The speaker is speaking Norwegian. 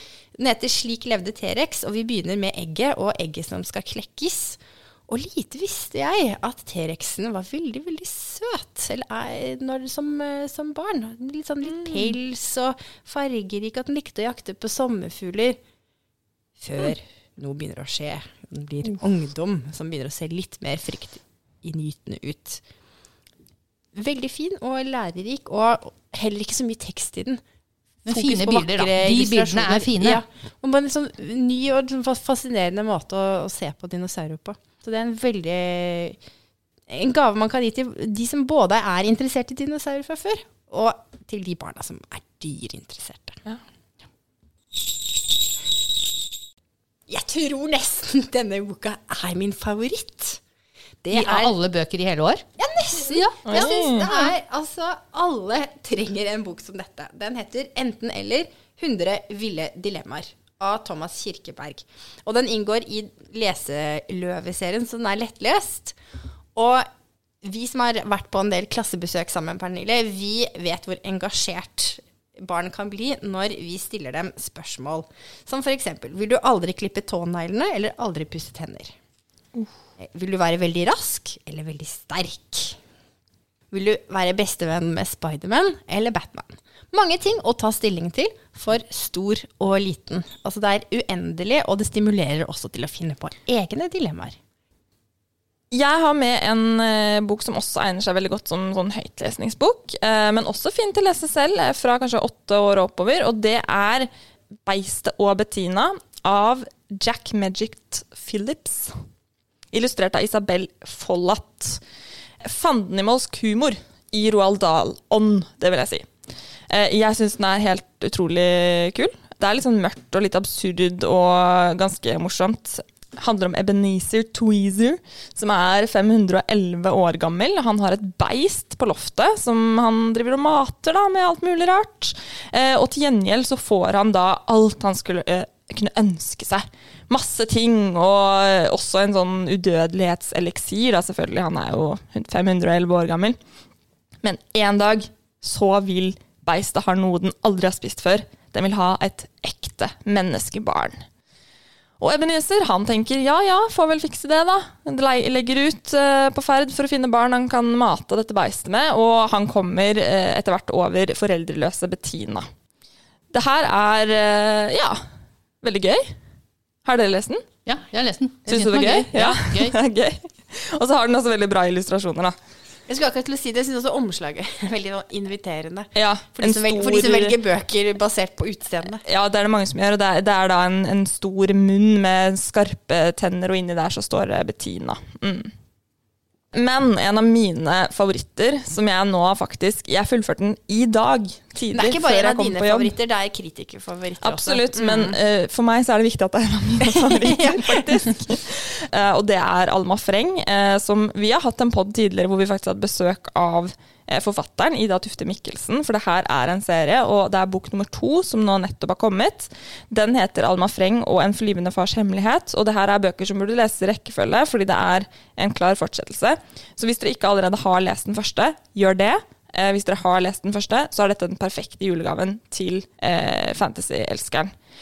Den heter 'Slik levde T-rex', og vi begynner med egget og egget som skal klekkes. Og lite visste jeg at T-rexen var veldig, veldig søt eller er, når, som, eh, som barn. Litt sånn litt pels og fargerik, at den likte å jakte på sommerfugler. Før noe begynner å skje. Det blir ungdom som begynner å se litt mer fryktinngytende ut. Veldig fin og lærerik, og heller ikke så mye tekst i den. Men fine bilder, da. De bildene er fine. Ja, og på en sånn ny og fascinerende måte å, å se på dinosaurer på. Så det er en veldig En gave man kan gi til de som både er interessert i dinosaurer fra før, og til de barna som er dyrinteresserte. Ja. Jeg tror nesten denne boka er min favoritt. Det I er alle bøker i hele år? ja, nesten. Ja, Jeg synes det er altså Alle trenger en bok som dette. Den heter Enten eller 100 ville dilemmaer av Thomas Kirkeberg. Og den inngår i Leseløveserien, så den er lettlest. Og vi som har vært på en del klassebesøk sammen, Pernille, vi vet hvor engasjert barn kan bli når vi stiller dem spørsmål. Som for eksempel Vil du aldri klippe tåneglene eller aldri pusse tenner? Vil du være veldig rask eller veldig sterk? Vil du være bestevenn med Spiderman eller Batman? Mange ting å ta stilling til for stor og liten. Altså det er uendelig, og det stimulerer også til å finne på egne dilemmaer. Jeg har med en eh, bok som også egner seg veldig godt som sånn høytlesningsbok, eh, men også fin til å lese selv, eh, fra kanskje åtte år oppover. Og det er 'Beistet og Bettina' av Jack Magic Phillips. Illustrert av Isabel Follat. Fandenivoldsk humor i Roald Dahl-ånd, det vil jeg si. Eh, Jeg syns den er helt utrolig kul. Det er litt sånn mørkt og litt absurd og ganske morsomt. Handler om Ebenezer Tweezer, som er 511 år gammel. Han har et beist på loftet som han driver og mater da, med alt mulig rart. Eh, og til gjengjeld så får han da alt han skulle eh, kunne ønske seg. Masse ting, og eh, også en sånn udødelighetseliksir, da selvfølgelig. Han er jo 511 år gammel. Men en dag så vil beistet ha noe den aldri har spist før. Den vil ha et ekte menneskebarn. Og Ebenezer han tenker ja ja, får vel fikse det, da. Le- Legger ut eh, på ferd for å finne barn han kan mate dette beistet med, og han kommer eh, etter hvert over foreldreløse Bettina. Det her er eh, ja, veldig gøy. Har dere lest den? Ja, jeg har lest den. Syns du det var gøy? gøy? Ja, gøy. er gøy. Og så har den også veldig bra illustrasjoner, da. Jeg skulle akkurat til å si det, jeg syns også omslaget er veldig inviterende. Ja, For de, som velger, for de som velger bøker basert på utseendet. Ja, det er det mange som gjør. Og det er, det er da en, en stor munn med skarpe tenner, og inni der så står det Bettina. Mm. Men en av mine favoritter, som jeg nå faktisk Jeg fullførte den i dag, tidlig, Det er ikke bare en av dine favoritter, det er kritikerfavoritter Absolutt, også. men uh, for meg så er det viktig at det er en av mine favoritter, faktisk. uh, og det er Alma Freng, uh, som vi har hatt en pod tidligere hvor vi faktisk har hatt besøk av forfatteren Ida Tufte Mikkelsen, for det her er en serie, og det er bok nummer to som nå nettopp har kommet. Den heter Alma Freng og En flyvende fars hemmelighet, og det her er bøker som burde leses i rekkefølge, fordi det er en klar fortsettelse. Så hvis dere ikke allerede har lest den første, gjør det. Eh, hvis dere har lest den første, så er dette den perfekte julegaven til eh, fantasy-elskeren.